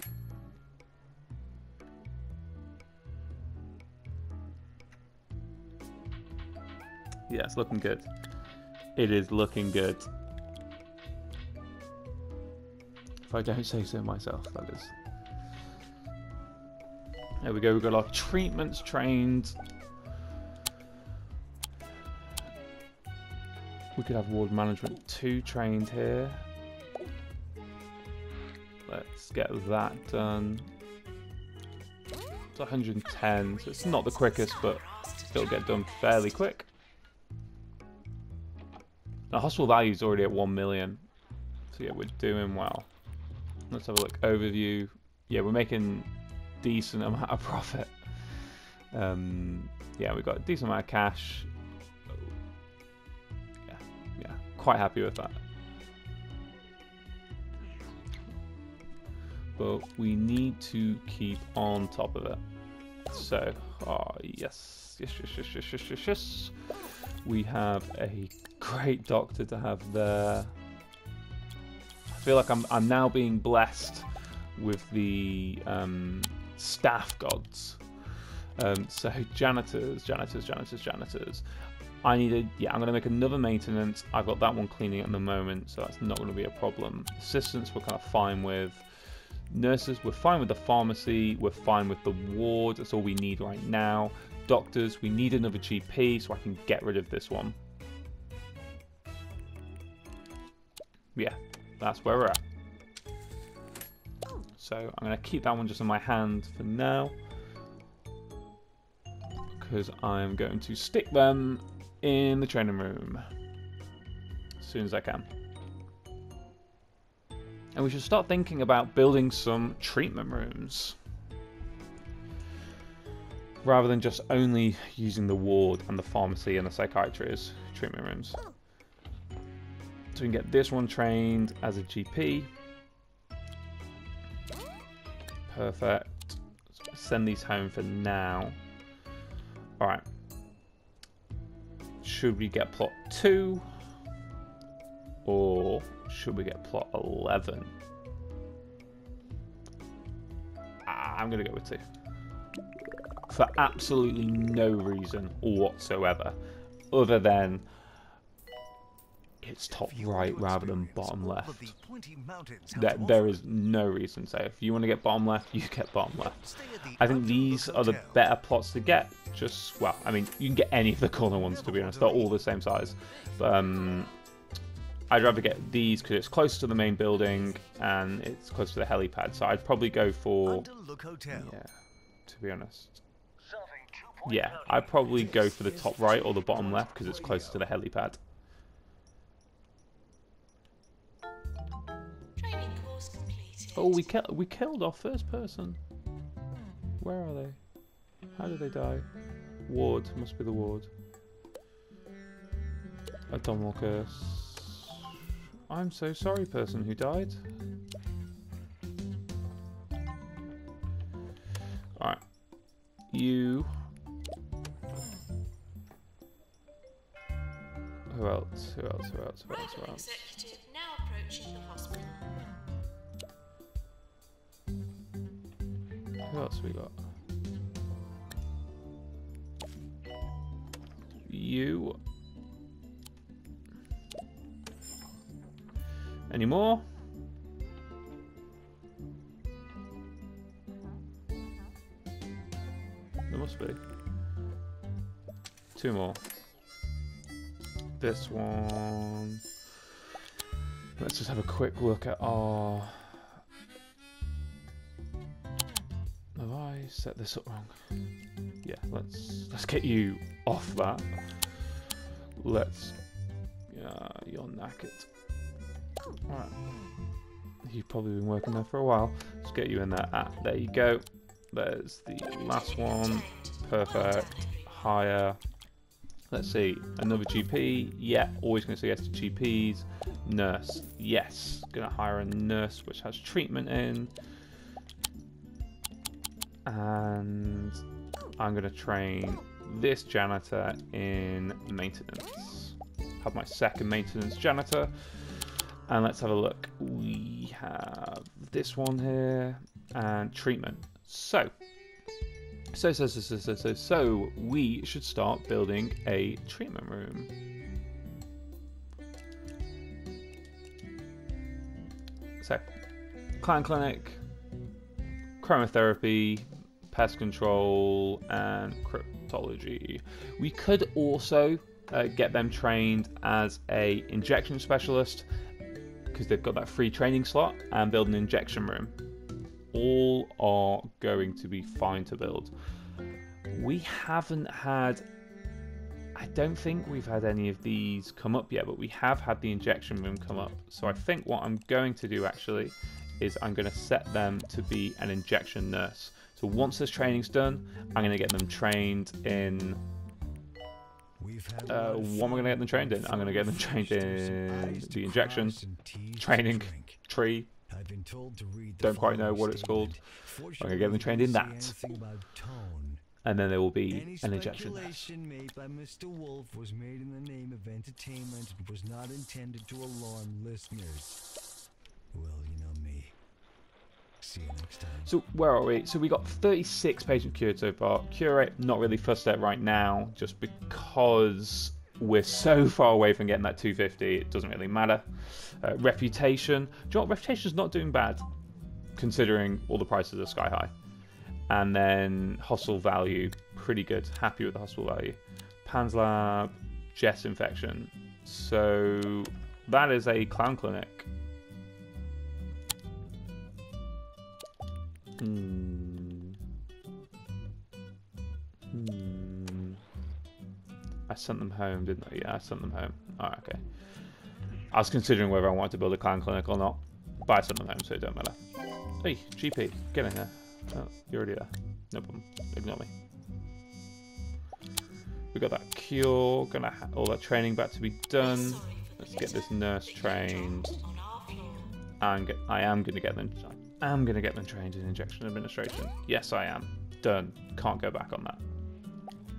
Yeah, it's looking good. It is looking good. If I don't say so myself, that is. There we go, we've got our treatments trained. We could have ward management 2 trained here. Let's get that done. It's 110, so it's not the quickest, but it'll get done fairly quick. The hospital value is already at 1 million. So yeah, we're doing well. Let's have a look. Overview. Yeah, we're making decent amount of profit. Um, yeah, we've got a decent amount of cash. Yeah, yeah, quite happy with that. But we need to keep on top of it. So, oh yes, yes, yes, yes, yes, yes, yes, yes. We have a great doctor to have there. I feel like I'm I'm now being blessed with the um, staff gods. Um, so janitors, janitors, janitors, janitors. I need a yeah. I'm gonna make another maintenance. I've got that one cleaning at the moment, so that's not gonna be a problem. Assistants we're kind of fine with. Nurses we're fine with the pharmacy. We're fine with the ward. That's all we need right now. Doctors we need another GP so I can get rid of this one. Yeah, that's where we're at. So I'm going to keep that one just in my hand for now. Because I'm going to stick them in the training room. As soon as I can. And we should start thinking about building some treatment rooms. Rather than just only using the ward and the pharmacy and the psychiatry as treatment rooms. So we can get this one trained as a GP. Perfect. Send these home for now. Alright. Should we get plot 2? Or should we get plot 11? Ah, I'm going to go with 2. For absolutely no reason whatsoever. Other than it's top right rather than bottom left. There, there is no reason. So if you want to get bottom left, you get bottom left. I think these are the better plots to get. Just well, I mean, you can get any of the corner ones to be honest. They're all the same size, but um, I'd rather get these because it's close to the main building and it's close to the helipad. So I'd probably go for yeah. To be honest. Yeah, I'd probably go for the top right or the bottom left because it's close to the helipad. Oh, we killed we killed our first person. Where are they? How did they die? Ward must be the ward. Abdominal curse. I'm so sorry, person who died. Alright. You. Who else? Who else? Who else? Who else? Who else? executive now Who else we got? You. Any more? There must be. Two more. This one. Let's just have a quick look at our Have I set this up wrong? Yeah, let's let's get you off that. Let's. Yeah, you're knackered. Alright. You've probably been working there for a while. Let's get you in there. Ah, there you go. There's the last one. Perfect. Higher. Let's see. Another GP. Yeah, always going to say yes to GPs. Nurse. Yes. Going to hire a nurse which has treatment in. And I'm going to train this janitor in maintenance. Have my second maintenance janitor. And let's have a look. We have this one here and treatment. So, so, so, so, so, so, so, so, we should start building a treatment room. So, clown clinic, chromotherapy, pest control, and cryptology. We could also uh, get them trained as a injection specialist because they've got that free training slot and build an injection room. All are going to be fine to build. We haven't had, I don't think we've had any of these come up yet, but we have had the injection room come up. So I think what I'm going to do actually is I'm going to set them to be an injection nurse. So once this training's done, I'm going to get them trained in uh, what am I going to get them trained in? I'm going to get them trained in the injection training tree. Don't quite know what it's called. I'm going to get them trained in that. And then there will be an injection made by Mr. Wolf was made in the name of entertainment and was not intended to alarm listeners. Well, you know me. See you next time. So where are we? So we got 36 patients cured so far. Cure rate not really fussed at right now, just because we're so far away from getting that 250. It doesn't really matter. Uh, reputation. Do you know? Reputation's not doing bad, considering all the prices are sky high. And then hospital value, pretty good. Happy with the hospital value. Pan's Lab, Jest Infection. So that is a clown clinic. Hmm. I sent them home, didn't I? Yeah, I sent them home. Alright, okay. I was considering whether I wanted to build a clown clinic or not, but I sent them home, so it don't matter. Hey, GP, get in here. Oh, you're already there. No problem. Ignore me. We got that cure, gonna ha all that training back to be done. Let's get this nurse trained. And. Get, I am going to get them. Am going to get them trained in injection administration. Yes, I am. Done. Can't go back on that.